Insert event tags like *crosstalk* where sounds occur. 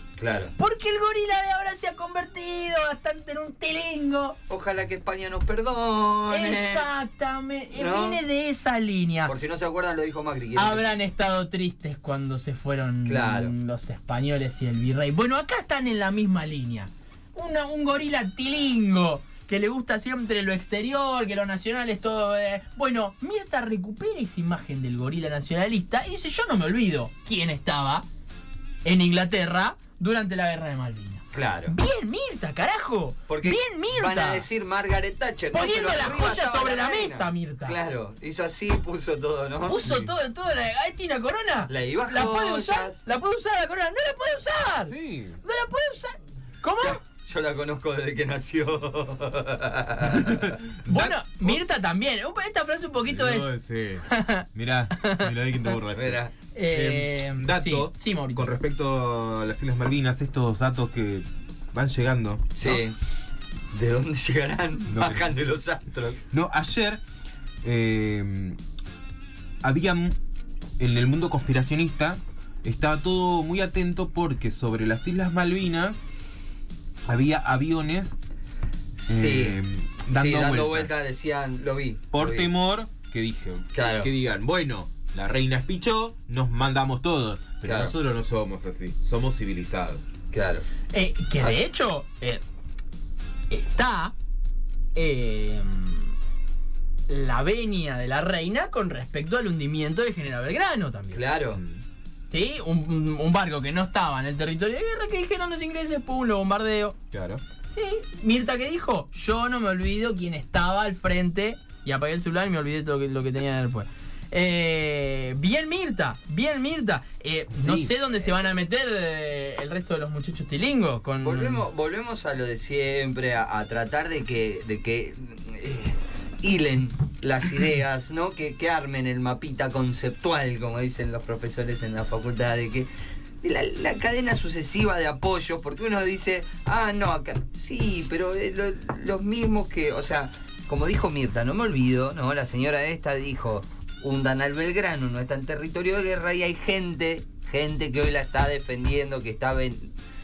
Claro. Porque el gorila de ahora se ha convertido bastante en un telengo. Ojalá que España nos perdone. Exactamente, ¿No? viene de esa línea. Por si no se acuerdan, lo dijo Macri. ¿Quieren que- Habrán estado tristes cuando se fueron Claro. los españoles y el virrey. Bueno, acá están en la misma línea. Una- un gorila tilingo que le gusta siempre lo exterior, que lo nacional es todo... eh. Bueno, Mirta recupera esa imagen del gorila nacionalista y dice, yo no me olvido quién estaba en Inglaterra durante la guerra de Malvinas. Claro. Bien, Mirta, carajo. Porque Bien, Mirta. van a decir Margaret Thatcher. ¿no? Poniendo Pero las arriba joyas estaba sobre la reina. mesa, Mirta. Claro, hizo así, puso todo, ¿no? Puso todo, todo la. Ahí tiene una corona. La iba a ¿La puede usar? joyas. ¿La puede usar la corona? ¡No la puede usar! Sí. ¡No la puede usar! ¿Cómo? Yo la conozco desde *laughs* que nació. Bueno, Mirta también. Un- Esta frase un poquito es. Sí. *laughs* Mirá, mirá de quién te burlas. Verá. eh, Em, dato Sí, sí Maurito. este. Con respecto a las Islas Malvinas, estos datos que van llegando. Sí. ¿De dónde llegarán? No. Bajan de los astros. No, ayer eh, había m- en el mundo conspiracionista estaba todo muy atento porque sobre las Islas Malvinas había aviones Sí. eh, Sí, dando, dando vueltas vueltas. decían, lo vi. por lo vi. temor que dije que- Claro. que digan bueno la reina espichó nos mandamos todos pero Claro. nosotros no somos así somos civilizados Claro. Eh, que Así- de hecho eh, está eh, la venia de la reina con respecto al hundimiento de General Belgrano también. Claro. Mm. ¿Sí? Un, un- un barco que no estaba en el territorio de guerra que dijeron los ingleses, pum, lo bombardeo. claro Sí, Mirta que dijo, yo no me olvido quién estaba al frente y apagué el celular y me olvidé todo lo que- lo que tenía después. Eh, bien Mirta, bien Mirta. Eh, No Sí. sé dónde se van a meter eh, el resto de los muchachos tilingos con... Volvemos, volvemos a lo de siempre, a, a tratar de que, de que eh, hilen las ideas, ¿no? Que, que armen el mapita conceptual, como dicen los profesores en la facultad, de que de la, la cadena sucesiva de apoyos, porque uno dice, ah, no, acá, sí, pero eh, lo- los mismos que, o sea, como dijo Mirta, no me olvido, ¿no? La señora esta dijo, hundan al Belgrano, no está en territorio de guerra y hay gente, gente que hoy la está defendiendo, que está ven-